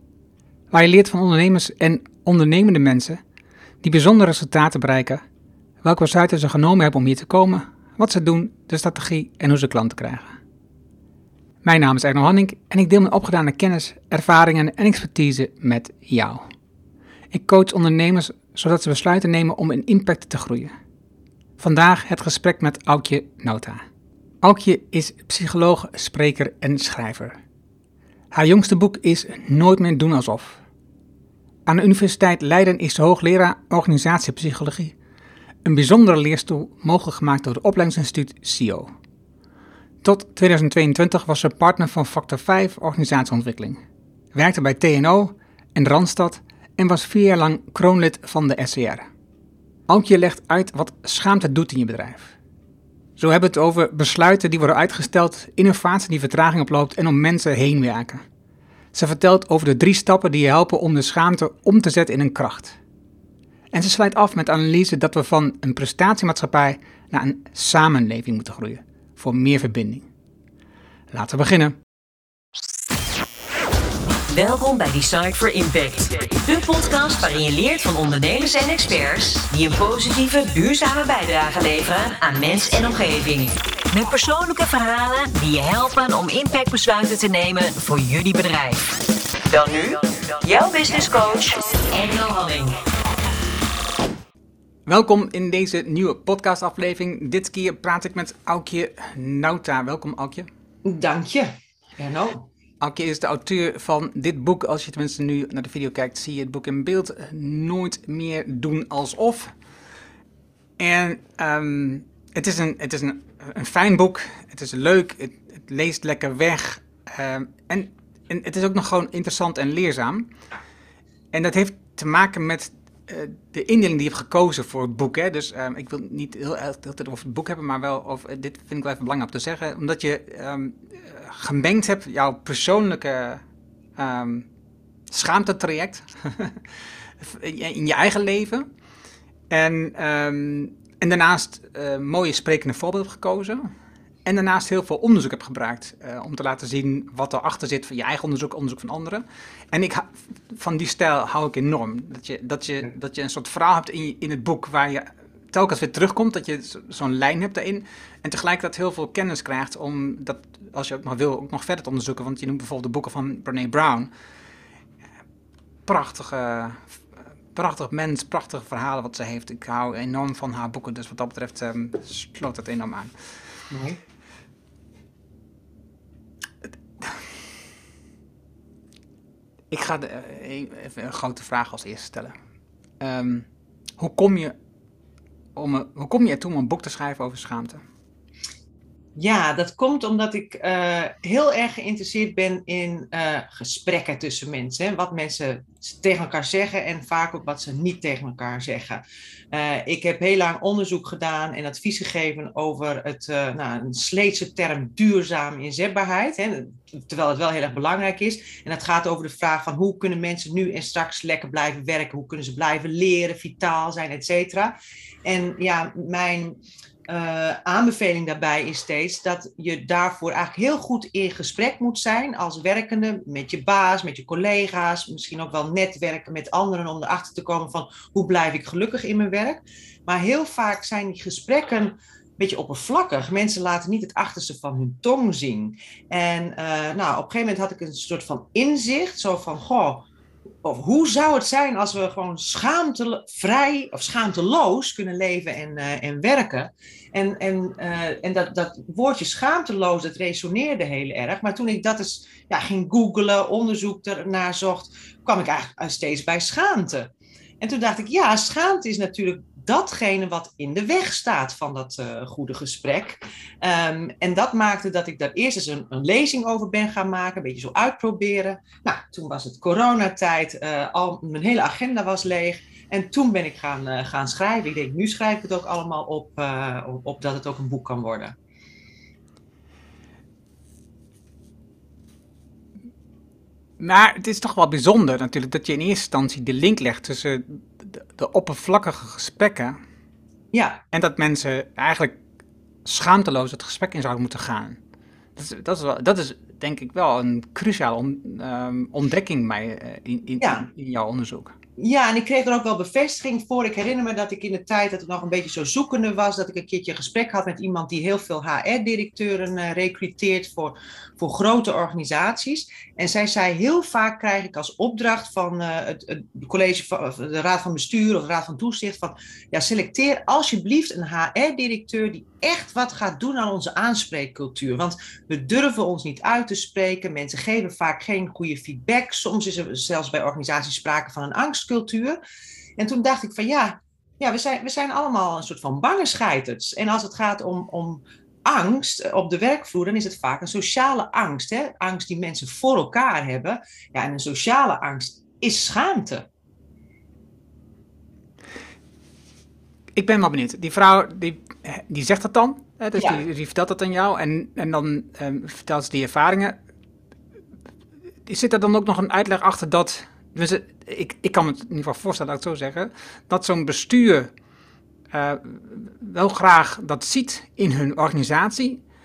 Waar je leert van ondernemers en ondernemende mensen die bijzondere resultaten bereiken, welke besluiten ze genomen hebben om hier te komen, wat ze doen, de strategie en hoe ze klanten krijgen. Mijn naam is Erno Hanning en ik deel mijn opgedane kennis, ervaringen en expertise met jou. Ik coach ondernemers zodat ze besluiten nemen om in impact te groeien. Vandaag het gesprek met Aukje Nota. Aukje is psycholoog, spreker en schrijver. Haar jongste boek is Nooit meer doen alsof. Aan de Universiteit Leiden is ze hoogleraar organisatiepsychologie, een bijzondere leerstoel mogelijk gemaakt door het opleidingsinstituut CIO. Tot 2022 was ze partner van Factor 5 Organisatieontwikkeling, werkte bij TNO en Randstad en was vier jaar lang kroonlid van de SCR. Aukje legt uit wat schaamte doet in je bedrijf. Zo hebben we het over besluiten die worden uitgesteld, innovatie die vertraging oploopt en om mensen heen werken. Ze vertelt over de drie stappen die je helpen om de schaamte om te zetten in een kracht. En ze sluit af met analyse dat we van een prestatiemaatschappij naar een samenleving moeten groeien, voor meer verbinding. Laten we beginnen. Welkom bij Decide for Impact, de podcast waarin je leert van ondernemers en experts die een positieve, duurzame bijdrage leveren aan mens en omgeving. Met persoonlijke verhalen die je helpen om impactbesluiten te nemen voor jullie bedrijf. Dan nu, jouw business coach, Engel Halling. Welkom in deze nieuwe podcastaflevering. Dit keer praat ik met Aukje Nauta. Welkom Aukje. Dank je, Erno. Is de auteur van dit boek. Als je tenminste nu naar de video kijkt, zie je het boek in beeld. Nooit meer doen alsof. En ehm, het is, een, het is een, een fijn boek. Het is leuk. Het, het leest lekker weg. Ehm, en, en het is ook nog gewoon interessant en leerzaam. En dat heeft te maken met eh, de indeling die je hebt gekozen voor het boek. Hè? Dus ehm, ik wil niet heel tijd over het boek hebben, maar wel over, eh, dit vind ik wel even belangrijk om te zeggen. Omdat je ehm, eh, gemengd hebt jouw persoonlijke ehm schaamtetraject in, je, eigen leven. En, en daarnaast eh, mooie sprekende voorbeelden gekozen. En daarnaast heel veel onderzoek heb gebruikt eh, om te laten zien wat erachter zit van je eigen onderzoek, onderzoek van anderen. En ik van die stijl hou ik enorm. Dat je, dat je, dat je een soort verhaal hebt in, je, in het boek waar je telkens weer terugkomt, dat je zo- zo'n lijn hebt daarin. En tegelijkertijd heel veel kennis krijgt om dat, als je het maar wil, ook nog verder te onderzoeken. Want je noemt bijvoorbeeld de boeken van Brene Brown. Prachtige, prachtig mens, prachtige verhalen wat ze heeft. Ik hou enorm van haar boeken, dus wat dat betreft ehm, sloot het enorm aan. Mooi. Ik ga eh, even een grote vraag als eerste stellen. Ehm, hoe, kom je om, hoe kom je ertoe om een boek te schrijven over schaamte? Ja, dat komt omdat ik eh, heel erg geïnteresseerd ben in eh, gesprekken tussen mensen. Wat mensen tegen elkaar zeggen en vaak ook wat ze niet tegen elkaar zeggen. Eh, ik heb heel lang onderzoek gedaan en advies gegeven over het, nou, een sleetse term duurzame inzetbaarheid. Hè, terwijl het wel heel erg belangrijk is. En dat gaat over de vraag van hoe kunnen mensen nu en straks lekker blijven werken? Hoe kunnen ze blijven leren, vitaal zijn, et cetera. En ja, mijn eh, aanbeveling daarbij is steeds dat je daarvoor eigenlijk heel goed in gesprek moet zijn als werkende met je baas, met je collega's, misschien ook wel netwerken met anderen om erachter te komen van hoe blijf ik gelukkig in mijn werk. Maar heel vaak zijn die gesprekken een beetje oppervlakkig. Mensen laten niet het achterste van hun tong zien. En eh, nou, op een gegeven moment had ik een soort van inzicht, zo van, goh, of hoe zou het zijn als we gewoon schaamtevrij of schaamteloos kunnen leven en, eh, en werken? En, en, eh, en dat, dat woordje schaamteloos, dat resoneerde heel erg. Maar toen ik dat eens ja, ging googlen, onderzoek ernaar zocht, kwam ik eigenlijk steeds bij schaamte. En toen dacht ik, ja, schaamte is natuurlijk datgene wat in de weg staat van dat eh, goede gesprek. Ehm, en dat maakte dat ik daar eerst eens een, lezing over ben gaan maken, een beetje zo uitproberen. Nou, toen was het coronatijd, eh, al mijn hele agenda was leeg. En toen ben ik gaan, eh, gaan schrijven. Ik denk, nu schrijf ik het ook allemaal op, op, op dat het ook een boek kan worden. Maar het is toch wel bijzonder natuurlijk dat je in eerste instantie de link legt tussen de, de oppervlakkige gesprekken Ja, en dat mensen eigenlijk schaamteloos het gesprek in zouden moeten gaan. Dat is, dat is, wel, dat is denk ik wel een cruciale ehm, ontdekking bij, in, in, in jouw onderzoek. Ja, en ik kreeg er ook wel bevestiging voor. Ik herinner me dat ik in de tijd dat het nog een beetje zo zoekende was, dat ik een keertje een gesprek had met iemand die heel veel HR-directeuren uh, eh, recruteert voor, voor grote organisaties. En zij zei, heel vaak krijg ik als opdracht van uh, het, het, college van de raad van bestuur of de raad van toezicht van, ja, selecteer alsjeblieft een HR-directeur die echt wat gaat doen aan onze aanspreekcultuur. Want we durven ons niet uit te spreken. Mensen geven vaak geen goede feedback. Soms is er zelfs bij organisaties sprake van een En toen dacht ik van ja, ja we, zijn, we zijn allemaal een soort van bange scheiters. En als het gaat om, om angst op de werkvloer, dan is het vaak een sociale angst. Hè? Angst die mensen voor elkaar hebben. Ja, en een sociale angst is schaamte. Ik ben wel benieuwd. Die vrouw die, die zegt dat dan. Hè? Dus die, die, vertelt dat aan jou. En, en dan um, vertelt ze die ervaringen. Zit er dan ook nog een uitleg achter dat. Dus ik, ik kan me in ieder geval voorstellen, dat ik zo zeggen. Dat zo'n bestuur uh, wel graag dat ziet in hun organisatie.